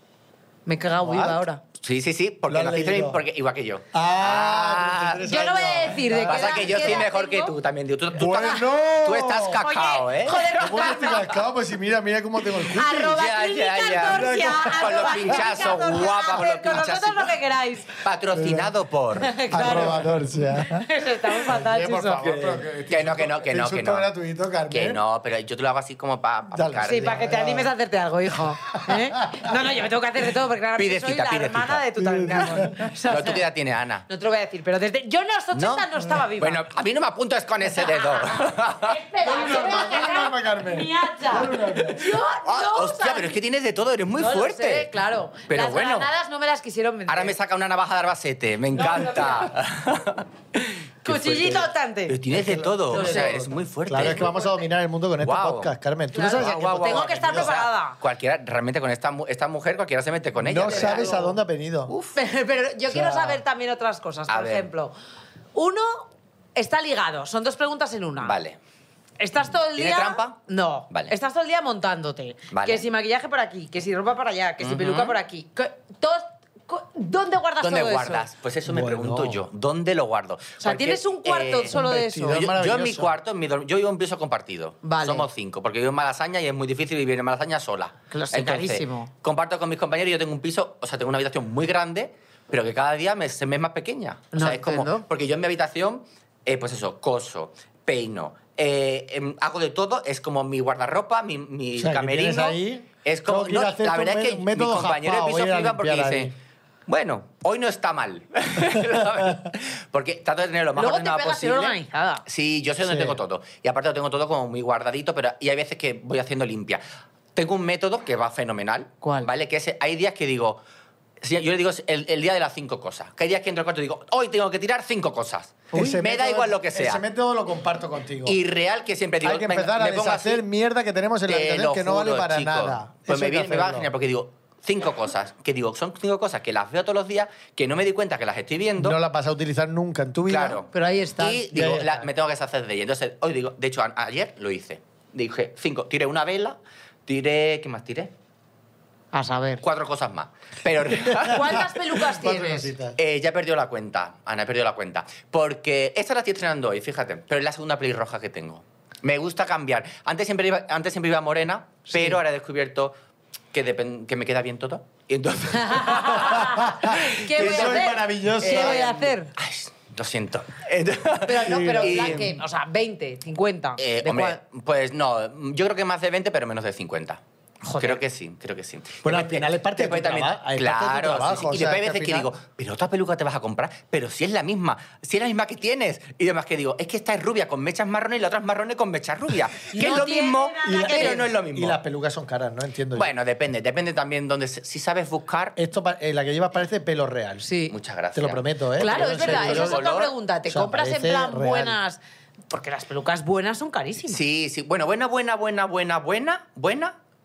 me he cagado What? viva ahora. Sí, sí, sí, Lo porque has naciste leído. porque, igual que yo. Ah, Ah, Yo no voy a decir pues de Lo qué que pasa es edad- que yo qué soy edad mejor que tengo. tú también, tío. Tú, tú Bueno. estás- tú estás cacao, Oye, ¿eh? joder, ¿Cómo que estoy cascado? Pues si mira, mira cómo tengo el culo. Arroba Ya, clínica ya, ya. Antorcha, Con los arroba pinchazos, clínica Antorcha, guapa, con los haced con nosotros pinchazos. lo que queráis. Patrocinado por... Claro. Arroba Dorsia. Eso está muy fatal, Eh, por Suso. favor, pero Que no, que no, que no, que Insulto no. gratuito, Carmen. Que no, pero yo te lo hago así como para Dale. picar. Sí, para que te Ya. animes a hacerte algo, hijo. ¿Eh? No, no, yo me tengo que hacer de todo porque claro, Pide soy cita, la pide hermana cita. de Tutankamón. O sea, No, tú qué edad tiene Ana. no te lo voy a decir, pero desde yo en los 80 no, estaba viva. Bueno, a mí no me apuntas con ese dedo. espera, Dale un yo voy a arma, dale un sacar arma, Carmen. Mi hacha. Dale un arma. Yo Ah, no hostia, sabía. pero es que tienes de todo, eres muy No lo fuerte. sé, claro. Pero las bueno, granadas no me las quisieron vender. ahora me saca una navaja de Arbacete, me encanta. Qué Cuchillito fuerte. tante. Pero tienes de todo, o Lo sea, sé. eres muy fuerte. Claro, es que vamos a dominar el mundo con este Guau. podcast, Carmen. Tú Claro. no sabes a qué Guau, guau, Tengo guau, que estar bienvenido. preparada. Cualquiera, realmente con esta, mu- esta mujer, cualquiera se mete con ella. No de sabes verdad. a dónde ha venido. Pero, pero yo quiero saber también otras cosas. A Por ver. ejemplo, uno está ligado. Son dos preguntas en una. Vale. ¿Estás todo el ¿Tiene día...? trampa? No. Vale. Estás todo el día montándote. Vale. Que si maquillaje por aquí, que si ropa para allá, que si peluca por aquí. que- todos- co- ¿Dónde guardas ¿Dónde todo guardas? eso? Pues eso me Bueno. pregunto yo. ¿Dónde lo guardo? O sea, tienes un cuarto eh, solo un de vestido. eso. Yo- Yo, en mi maravilloso. cuarto, en mi dorm- yo vivo en piso compartido. Vale. Somos cinco, porque vivo en Malasaña y es muy difícil vivir en Malasaña sola. Claro, sí, carísimo. Comparto con mis compañeros y yo tengo un piso, o sea, tengo una habitación muy grande, pero que cada día me, se me es más pequeña. O No, sea, es como, entiendo. porque yo en mi habitación, eh, pues eso, coso, peino, eh, em, hago de todo, es como mi guardarropa, mi, mi O sea, que tienes camerino. ahí, es como, tengo que ir no, a hacer la un verdad es que me- un mis método compañeros de japao, piso voy a ir a flipan porque limpiar dicen, ahí. bueno, hoy no está mal. porque trato de tener lo más Luego te ordenado pegas en posible. organizada. Sí, yo sé dónde Sí. tengo todo. Y aparte lo tengo todo como muy guardadito, pero y hay veces que voy haciendo limpia. Tengo un método que va fenomenal. ¿Cuál? ¿Vale? Que es, hay días que digo, sí, yo le digo el, el día de las cinco cosas. Que hay días que entro al cuarto y digo, hoy tengo que tirar cinco cosas. Ese me da método- igual lo que sea. Ese método lo comparto contigo. Y real que siempre digo, hay que venga, empezar a me pongo así. deshacer mierda que tenemos en la Te habitación lo que no vale juro, para chico. nada. Pues Eso me, hay que viene- me va hacerlo. genial porque digo, cinco cosas. Que digo, son cinco cosas que las veo todos los días, que no me di cuenta que las estoy viendo. No la vas a utilizar nunca en tu vida. Claro. Pero ahí está. Y Ya, digo, ya la- está. me tengo que deshacer de ella. Entonces, hoy digo, de hecho, a- ayer lo hice. Dije, cinco, tiré una vela, tiré. ¿Qué más tiré? A saber. Cuatro cosas más. Pero. ¿Cuántas pelucas Cuatro tienes? cositas. Eh, ya he perdido la cuenta, Ana, he perdido la cuenta. Porque esta la estoy estrenando hoy, fíjate, pero es la segunda pelirroja que tengo. Me gusta cambiar. Antes siempre iba, antes siempre iba morena, pero ahora he descubierto que, depen- que me queda bien todo. Y entonces... ¿Qué voy a Eso es hacer? maravilloso. ¿Qué voy a hacer? Ay, lo siento. Pero no, pero Y- la que- o sea, 20, 50. Eh, ¿de hombre, cuál? pues no, yo creo que más de 20, pero menos de 50. Joder. Creo que sí, creo que sí. Bueno, Después al final es parte de después tu traba- es parte de tu Claro, sí, trabajo, sí. o Y sea, que después hay al veces que final- digo, pero otra peluca te vas a comprar, pero si es la misma, si es la misma que tienes. Y demás que digo, es que esta es rubia con mechas marrones y la otra es marrones con mechas rubias. que No es lo tiene mismo, nada que pero ver. no es lo Y mismo. las pelucas son caras, ¿no? Entiendo. yo. Bueno, depende, depende también donde si sabes buscar. Esto, pa- eh, la que llevas parece pelo real. Sí. Muchas gracias. Te lo prometo, ¿eh? Claro, Yo es no sé, verdad. yo- Esa es otra color, pregunta. ¿Te o sea, compras en parece plan real. buenas? Porque las pelucas buenas son carísimas. Sí, sí. Bueno, buena, buena, buena, buena, buena, buena.